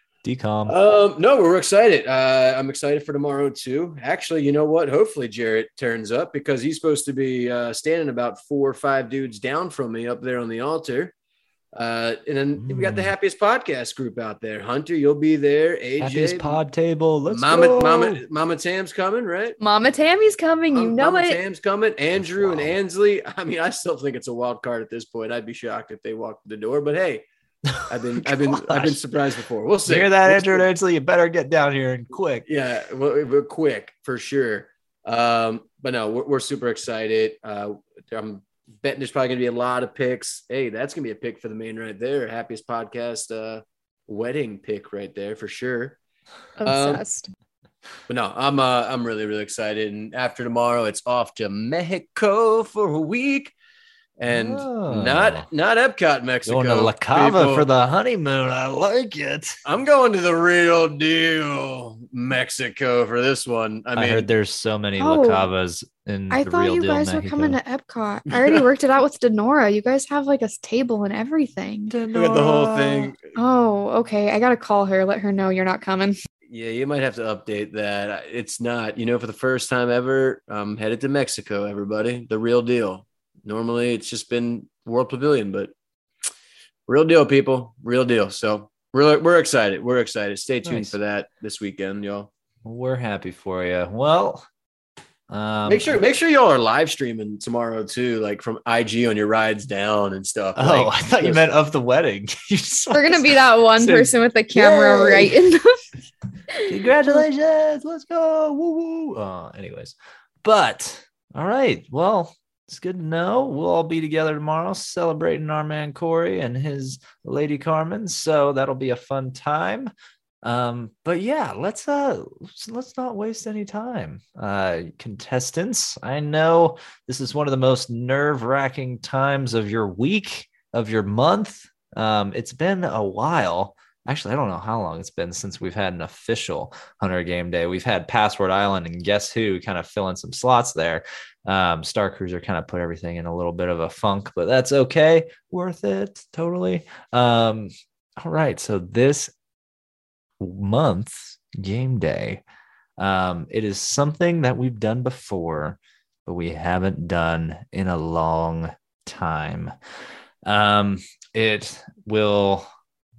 Decom. Um, no, we're excited. Uh, I'm excited for tomorrow too. Actually, you know what? Hopefully Jarrett turns up because he's supposed to be uh, standing about four or five dudes down from me up there on the altar. Uh, and then we got the Mm. happiest podcast group out there. Hunter, you'll be there. AJ, happiest pod table. Let's Mama, go. Mama, Mama Tam's coming, right? Mama Tammy's coming. You Oh, Mama- know Mama it. Tam's coming. Andrew and Wow. Ansley. I mean, I still think it's a wild card at this point. I'd be shocked if they walked through the door, but hey, I've been, I've been, I've been Gosh. surprised before. We'll see. You hear that, We'll Andrew and see. Ansley? You better get down here and quick. Yeah, well, we're quick for sure. Um, but no, we're, we're super excited. Uh, I'm betting there's probably going to be a lot of picks. Hey, that's going to be a pick for the main right there. Happiest podcast uh, wedding pick right there for sure. Um, Obsessed. But no, I'm uh, I'm really really excited, and after tomorrow, it's off to Mexico for a week, and Oh. not not Epcot, Mexico. Going to La Cava people. for the honeymoon. I like it. I'm going to the real deal, Mexico, for this one. I I, mean, heard there's so many Oh, lacavas in I the thought real you deal guys were Mexico. coming to Epcot. I already worked it out with Denora. You guys have like a s- table and everything. we got the whole thing. Oh, okay. I gotta call her. Let her know you're not coming. Yeah, you might have to update that. I- It's not, you know, for the first time ever, I'm headed to Mexico, everybody. The real deal. Normally it's just been World Pavilion, but real deal, people. Real deal. So we're, we're excited. We're excited. Stay tuned Nice. for that this weekend, y'all. We're happy for you. Well, um, make sure make sure y'all are live streaming tomorrow too, like from IG on your rides down and stuff. Oh, Like, I thought you meant of the wedding. You just- We're gonna be that one So- person with the camera Yay. right in the Congratulations! Let's go! Woo woo! Uh, anyways, but all right. Well, it's good to know. We'll all be together tomorrow celebrating our man Corey and his lady Carmen. So that'll be a fun time. Um, but yeah, let's uh let's, let's not waste any time. Uh contestants, I know this is one of the most nerve-wracking times of your week, of your month. Um, it's been a while. Actually, I don't know how long it's been since we've had an official Hunter Game Day. We've had Password Island and Guess Who kind of fill in some slots there. Um, Star Cruiser kind of put everything in a little bit of a funk, but that's okay. Worth it, totally. Um, all right, so this month's game day. Um, it is something that we've done before, but we haven't done in a long time. Um, it will